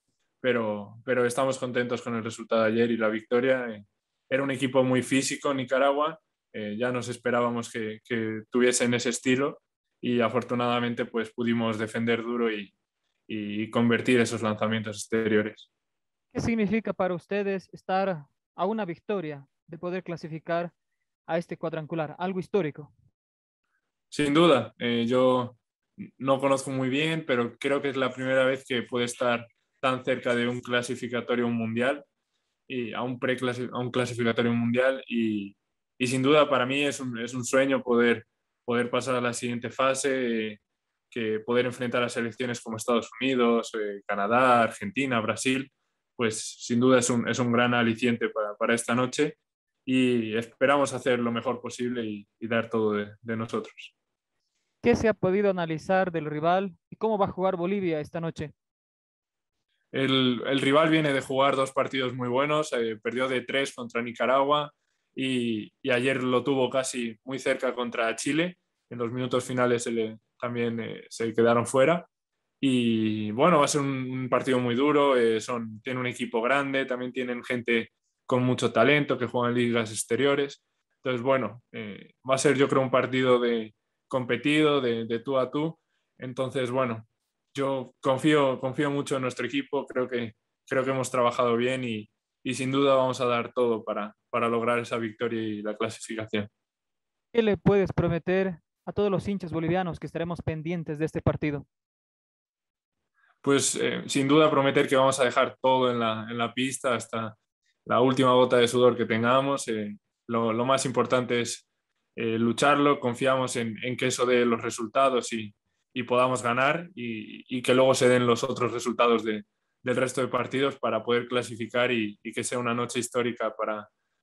pero, pero estamos contentos con el resultado de ayer y la victoria. Era un equipo muy físico, Nicaragua. ya nos esperábamos que, que, tuviesen ese estilo y afortunadamente pues pudimos defender duro y, y convertir esos lanzamientos exteriores. ¿Qué significa para ustedes estar a una victoria de poder clasificar a este cuadrangular, algo histórico. Sin duda, eh, yo no conozco muy bien, pero creo que es la primera vez que puede estar tan cerca de un clasificatorio mundial y a un, pre a un clasificatorio mundial y, y, sin duda para mí es un, es un, sueño poder, poder pasar a la siguiente fase, que poder enfrentar a selecciones como Estados Unidos, eh, Canadá, Argentina, Brasil pues sin duda es un, es un gran aliciente para, para, esta noche y esperamos hacer lo mejor posible y, y dar todo de, de, nosotros. ¿Qué se ha podido analizar del rival y cómo va a jugar Bolivia esta noche? El, el rival viene de jugar dos partidos muy buenos, eh, perdió de tres contra Nicaragua y, y, ayer lo tuvo casi muy cerca contra Chile. En los minutos finales se le, también eh, se quedaron fuera y bueno, va a ser un, partido muy duro, eh, son, tiene un equipo grande, también tienen gente con mucho talento que juega en ligas exteriores. Entonces, bueno, eh, va a ser yo creo un partido de competido, de, de, tú a tú. Entonces, bueno, yo confío, confío mucho en nuestro equipo, creo que, creo que hemos trabajado bien y, y sin duda vamos a dar todo para, para lograr esa victoria y la clasificación. ¿Qué le puedes prometer a todos los hinchas bolivianos que estaremos pendientes de este partido? Pues eh, sin duda prometer que vamos a dejar todo en la, en la, pista hasta la última gota de sudor que tengamos. Eh, lo, más importante es eh, lucharlo, confiamos en, en, que eso dé los resultados y, y podamos ganar y, y, que luego se den los otros resultados de, del resto de partidos para poder clasificar y, y que sea una noche histórica para,